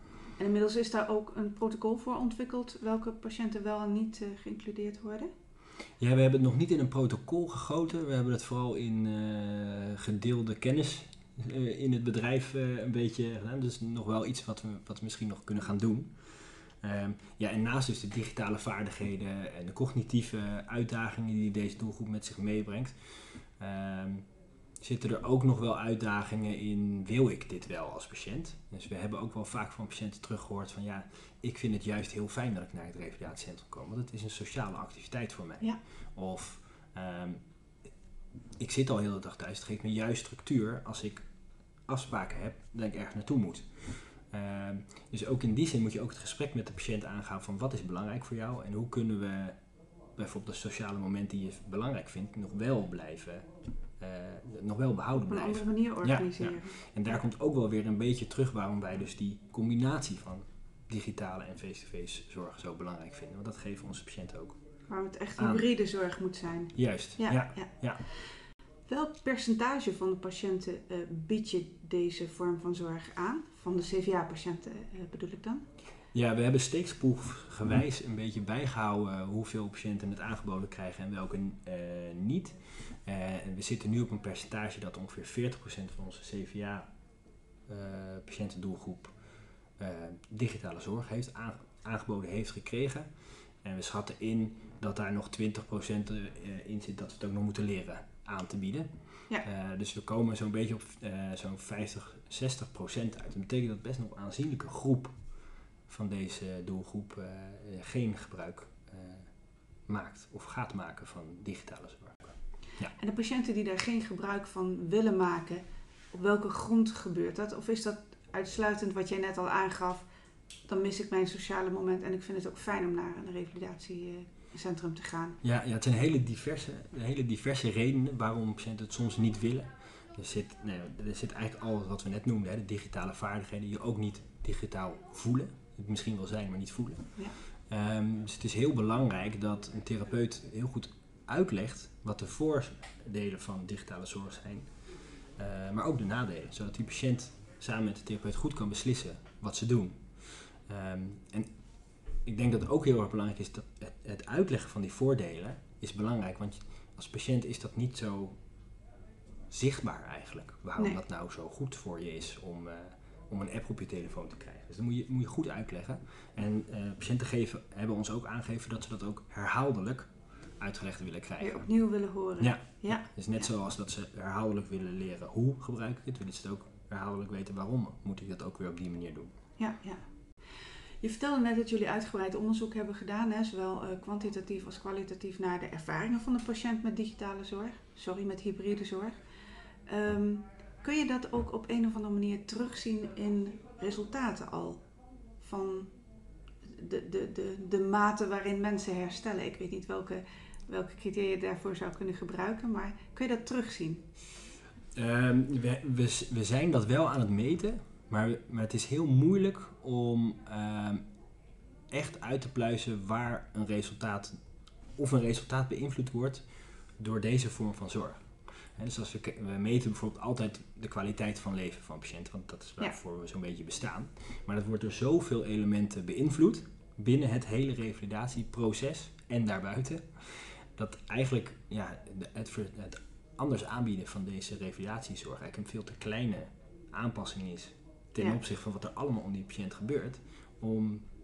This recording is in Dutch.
En inmiddels is daar ook een protocol voor ontwikkeld welke patiënten wel en niet geïncludeerd worden? Ja, we hebben het nog niet in een protocol gegoten. We hebben het vooral in uh, gedeelde kennis uh, in het bedrijf een beetje gedaan. Dus nog wel iets wat we, wat misschien nog kunnen gaan doen. Um, ja, en naast dus de digitale vaardigheden en de cognitieve uitdagingen die deze doelgroep met zich meebrengt, um, zitten er ook nog wel uitdagingen in, wil ik dit wel als patiënt? Dus we hebben ook wel vaak van patiënten teruggehoord van ja, ik vind het juist heel fijn dat ik naar het revalidatiecentrum kom, want het is een sociale activiteit voor mij. Ja. Of um, ik zit al heel de dag thuis, het geeft me juist structuur als ik afspraken heb dat ik ergens naartoe moet. Um, dus ook in die zin moet je ook het gesprek met de patiënt aangaan van wat is belangrijk voor jou en hoe kunnen we bijvoorbeeld de sociale momenten die je belangrijk vindt nog wel blijven uh, nog wel behouden blijven. Op een andere manier organiseren. Ja, En daar komt ook wel weer een beetje terug waarom wij dus die combinatie van digitale en face-to-face zorg zo belangrijk vinden. Want dat geven onze patiënten ook. Waarom het echt hybride zorg moet zijn. Juist, ja. ja, ja. Welk percentage van de patiënten uh, bied je deze vorm van zorg aan? Van de CVA-patiënten uh, bedoel ik dan? Ja, we hebben steeksproefgewijs een beetje bijgehouden hoeveel patiënten het aangeboden krijgen en welke niet. En we zitten nu op een percentage dat ongeveer 40% van onze CVA-patiëntendoelgroep uh, digitale zorg heeft aangeboden heeft gekregen. En we schatten in dat daar nog 20% in zit dat we het ook nog moeten leren aan te bieden. Ja. dus we komen zo'n beetje op zo'n 50, 60 procent uit. Dat betekent dat best nog een aanzienlijke groep van deze doelgroep uh, geen gebruik maakt of gaat maken van digitale zorg. Ja. En de patiënten die daar geen gebruik van willen maken, op welke grond gebeurt dat? Of is dat uitsluitend wat jij net al aangaf? Dan mis ik mijn sociale moment en ik vind het ook fijn om naar een revalidatiecentrum te gaan. Ja, ja het zijn hele diverse, hele diverse redenen waarom patiënten het soms niet willen. Er zit, nee, er zit eigenlijk alles wat we net noemden, hè, de digitale vaardigheden, die je ook niet digitaal voelen het misschien wel zijn, maar niet voelen. Ja. Um, dus het is heel belangrijk dat een therapeut heel goed uitlegt wat de voordelen van digitale zorg zijn, uh, maar ook de nadelen, zodat die patiënt samen met de therapeut goed kan beslissen wat ze doen. Um, en ik denk dat het ook heel erg belangrijk is dat het, het, uitleggen van die voordelen is belangrijk, want als patiënt is dat niet zo zichtbaar eigenlijk, waarom nee. dat nou zo goed voor je is om, uh, om een app op je telefoon te krijgen. Dus dat moet je, moet je goed uitleggen. En uh, patiënten geven, hebben ons ook aangegeven dat ze dat ook herhaaldelijk uitgelegd willen krijgen. Weer opnieuw willen horen. Ja. ja. Dus net zoals dat ze herhaaldelijk willen leren hoe gebruik ik het, willen ze het ook herhaaldelijk weten waarom moet ik dat ook weer op die manier doen. Ja, ja. Je vertelde net dat jullie uitgebreid onderzoek hebben gedaan, hè, zowel uh, kwantitatief als kwalitatief, naar de ervaringen van de patiënt met digitale zorg, sorry, met hybride zorg. Um, kun je dat ook op een of andere manier terugzien in resultaten al? Van de, de, de, de mate waarin mensen herstellen. Ik weet niet welke, welke criteria je daarvoor zou kunnen gebruiken, maar kun je dat terugzien? Um, we, we, we zijn dat wel aan het meten, maar, maar het is heel moeilijk om um, echt uit te pluizen waar een resultaat of een resultaat beïnvloed wordt door deze vorm van zorg. He, dus als we, we, meten bijvoorbeeld altijd de kwaliteit van leven van patiënten, want dat is waarvoor ja. we zo'n beetje bestaan. Maar dat wordt door zoveel elementen beïnvloed binnen het hele revalidatieproces en daarbuiten, dat eigenlijk ja, het, het anders aanbieden van deze revalidatiezorg eigenlijk een veel te kleine aanpassing is ten ja. opzichte van wat er allemaal om die patiënt gebeurt, om,